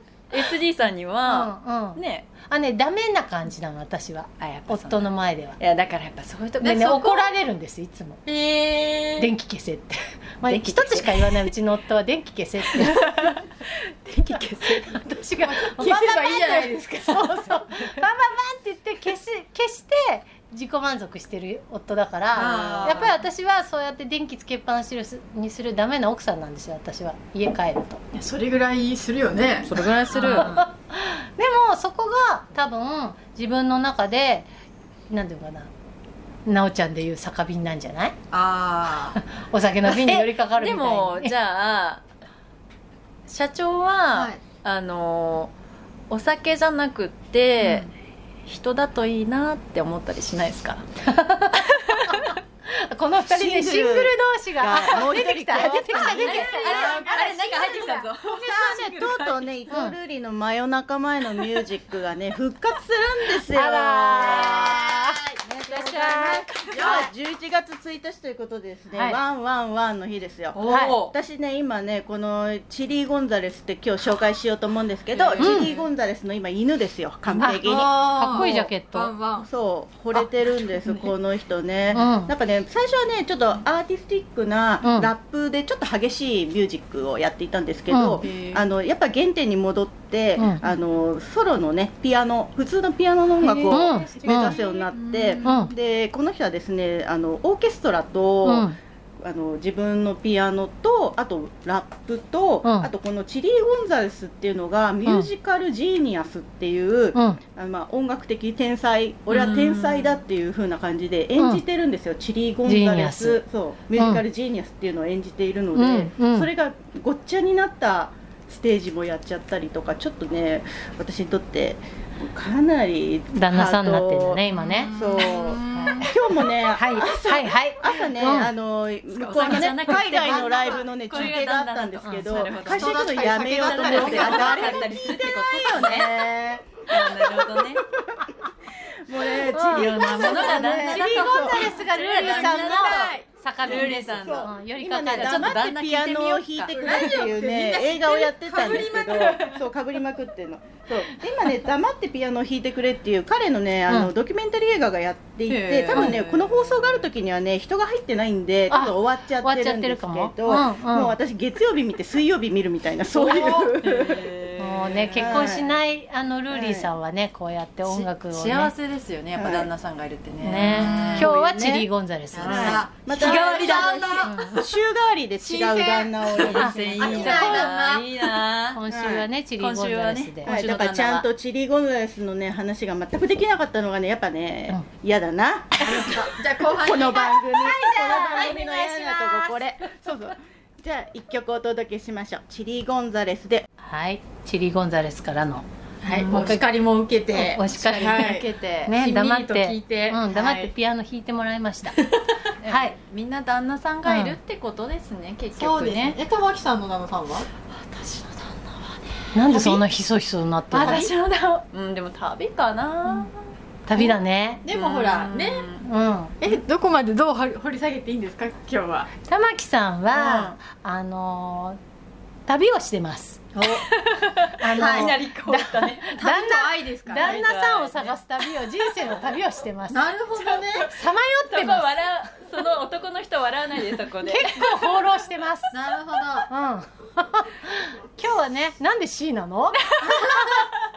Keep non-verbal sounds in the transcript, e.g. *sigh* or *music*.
SD さんには、うんうんねあねダメな感じなの私はあやっぱそう夫の前ではいやだからやっぱそういうとこでねそこ怒られるんですいつもへ電気消せ *laughs* って、まあ、電気一消せつしか言わないうちの夫は電気消せって *laughs* 電気消せ私が消せばいいじゃないですかそうそうバンバンバンって言って消し消して自己満足してる夫だからあーやっぱり私はそうやって電気つけっぱなしにするダメな奥さんなんですよ私は家帰るといやそれぐらいするよねそれぐらいするうんでもそこが多分自分の中で何ていうのかな奈緒ちゃんでいう酒瓶なんじゃない *laughs* ああお酒の瓶に寄りかかるみでたいにもじゃあ社長は、あのお酒じゃなくって、人だといいなって思ったりしないですかこの二人でシングル同士がもう一人出てきた出てきた出てきたあれなんか入ってきたぞ私はね、とうとうね、伊藤瑠璃の真夜中前のミュージックが *laughs* ね、復活するんですよ。あらはい、11月1日ということでですね、はいワンワンワンの日ですよ。おお私ね、今ね、このチリー・ゴンザレスって今日紹介しようと思うんですけど、うんチリー・ゴンザレスの今犬ですよ、完璧に。かっこいいジャケットワンワンそう、惚れてるんです、この人ね。うんなんかね、最初はね、ちょっとアーティスティックなうんラップでちょっと激しいミュージックをやっていたんですけど、うんへーあのやっぱ原点に戻って、うんあのソロのね、ピアノ、普通のピアノの音楽へーをうん目指すようになって、うんでこの人はですね、あのオーケストラうとんあの自分のピアノとあとラップと、うんあとこのチリー・ゴンザレスっていうのがミュージカルジーニアスっていう、うんあのまあ、音楽的天才俺は天才だっていう風な感じで演じてるんですよ、チリー・ゴンザレジーニスそうミュージカルジーニアスっていうのを演じているので、うんうんそれがごっちゃになったステージもやっちゃったりとかちょっとね私にとってかなり旦那さんになってんだねハー今ねそううんト今日もね、はいはいはい朝ね、うんあの向こうのお酒じゃなねくて海外のライブのね中継があったんですけどこれが旦那だと会社行くのやめようと思ってあだ誰れだもったりするってことだよね。ねなるほどね。もうねいチリろんなものが旦那だチとリーゴンザレスがルーレさんの坂ルーレさんそうの。うんより今かねかちょっとる黙ってピアノを弾いてくれるっていうね映画をやってたんですけどそうかぶりまくってんのそうで今ね黙ってピアノを弾いてくれっていう彼のねあの、うんドキュメンタリー映画がやっていへてー多分ねこの放送がある時にはね人が入ってないんで多分終わっちゃってるんですけ終わっちゃってるど、かもうんうんもう私月曜日見て水曜日見るみたいなそういうもうね結婚しないあのルーリーさんはねこうやって音楽をね幸せですよね。やっぱはい旦那さんがいるってね。ね今日はチリー・ゴンザレスです、はあい、ま日替わりだ。週替わりで違う旦那を入れていいな。いいな。今週はね、チリー・ゴンザレスで、今週はい、の旦那はだからちゃんとチリゴンザレスのね話が全くできなかったのがねやっぱね嫌、だなじゃあ後半にこの番組、この番組の嫌なとここれそうそうじゃあ一曲お届けしましょうチリゴンザレスではいチリー・ゴンザレスからのはいお叱りも受けてお叱りもはい受けて。ねしみりと黙って聞いてうん、黙っはていピアノ弾いてもらいました、はいみんな旦那さんがいるってことですね。結そう局ですねね。え玉木さんの旦那さんは私の旦那は。なんでそんなひそひそになってるの私の旦那。うんでも旅かな。旅だねでもほらねうんえどこまでどう掘り掘り下げていいんですか今日は玉木さんは、あのー旅をしてますあのーいきなりこうだね旦那愛ですから旦那さんを探す旅を人生の旅をしてますなるほどねさまよっそてこます笑う。その男の人笑わないでそこで。結構放浪してますなるほどうん *laughs* 今日はねなんで C なの、